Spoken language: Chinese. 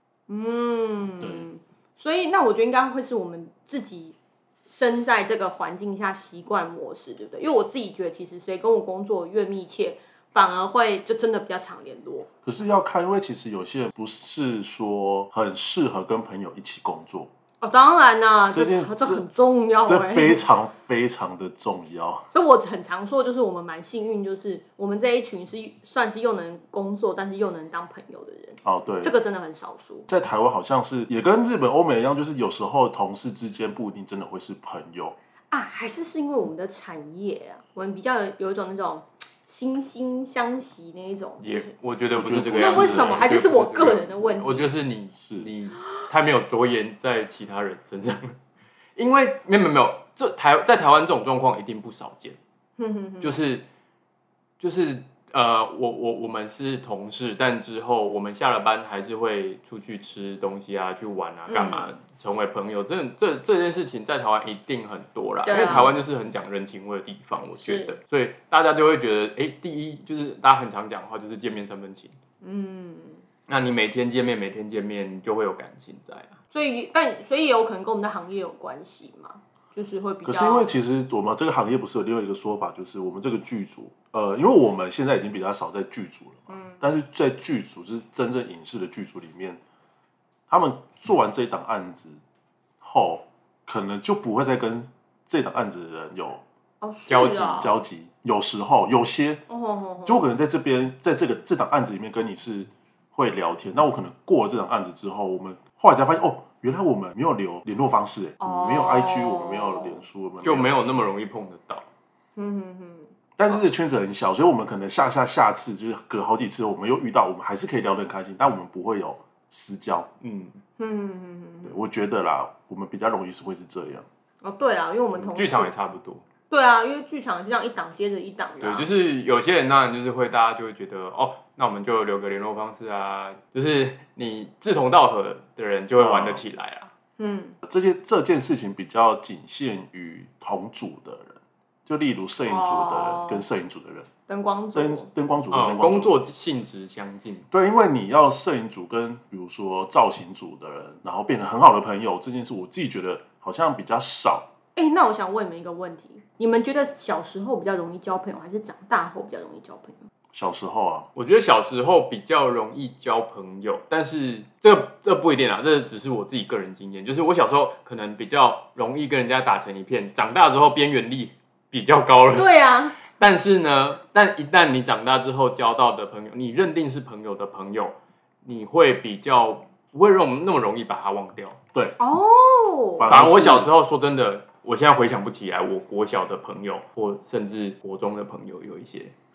对嗯，所以那我觉得应该会是我们自己身在这个环境下习惯模式，对不对？因为我自己觉得，其实谁跟我工作越密切，反而会就真的比较常联络。可是要看，因为其实有些人不是说很适合跟朋友一起工作，哦，当然啦，这这件这很重要这哎、非常非常的重要。所以我很常说，就是我们蛮幸运，就是我们这一群是算是又能工作，但是又能当朋友的人，哦，对，这个真的很少数。在台湾好像是也跟日本、欧美一样，就是有时候同事之间不一定真的会是朋友。啊，还是是因为我们的产业啊，我们比较有有一种那种惺惺相惜那一种，就也是，我觉得不是这个我觉得不是样子。那为什么？还是是我我觉得个不人的问这题？我觉得是你是你他没有着眼在其他人身上，因为没有没有没有，这台在台湾这种状况一定不少见。哼哼哼就是就是呃，我我我们是同事，但之后我们下了班还是会出去吃东西啊，去玩啊，干嘛、嗯成为朋友。这这这件事情在台湾一定很多啦，对啊因为台湾就是很讲人情味的地方，我觉是得，所以大家就会觉得，哎，第一就是大家很常讲的话，就是见面三分情。嗯，那你每天见面，每天见面，你就会有感情在啊。所以但所以也有可能跟我们的行业有关系嘛，就是会比较。可是因为其实我们这个行业不是有另外一个说法，就是我们这个剧组，呃，因为我们现在已经比较少在剧组了嗯嘛，但是在剧组就是真正影视的剧组里面，他们做完这一档案子后，可能就不会再跟这档案子的人有哦是交哦集哦交集。有时候有些，哦，就我可能在这边，在这个这档案子里面跟你是会聊天，那我可能过了这档案子之后，我们后来才发现，哦，原来我们没有留联络方式、欸，哦我们没有 IG，我们没有脸书，我们就没有那么容易碰得到，嗯哼哼，但是这个圈子很小，所以我们可能下下下次就是隔好几次，我们又遇到，我们还是可以聊得很开心，但我们不会有私交。嗯，嗯哼哼对哼我觉得啦，我们比较容易是会是这样。哼，哦对啊，因为我们同事剧场也差不多。对啊，因为剧场是这样一档接着一档的、对，啊，就是有些人当然就是会，大家就会觉得哦，那我们就留个联络方式啊，就是你志同道合的人就会玩得起来啊。嗯这件这件事情比较仅限于同组的人，就例如摄影组的哦人跟摄影组的人，灯光组，灯灯光组跟呃，灯光组工作性质相近，对，因为你要摄影组跟比如说造型组的人，然后变成很好的朋友，这件事我自己觉得好像比较少。哎、那我想问你们一个问题：你们觉得小时候比较容易交朋友，还是长大后比较容易交朋友？小时候啊，我觉得小时候比较容易交朋友，但是这这不一定啊，这只是我自己个人经验。就是我小时候可能比较容易跟人家打成一片，长大之后边缘力比较高 了。对啊，但是呢，但一旦你长大之后交到的朋友，你认定是朋友的朋友，你会比较不会容那么容易把他忘掉。哦，反反正我是小时候说真的，我现在回想不起来，我国小的朋友或甚至国中的朋友有一些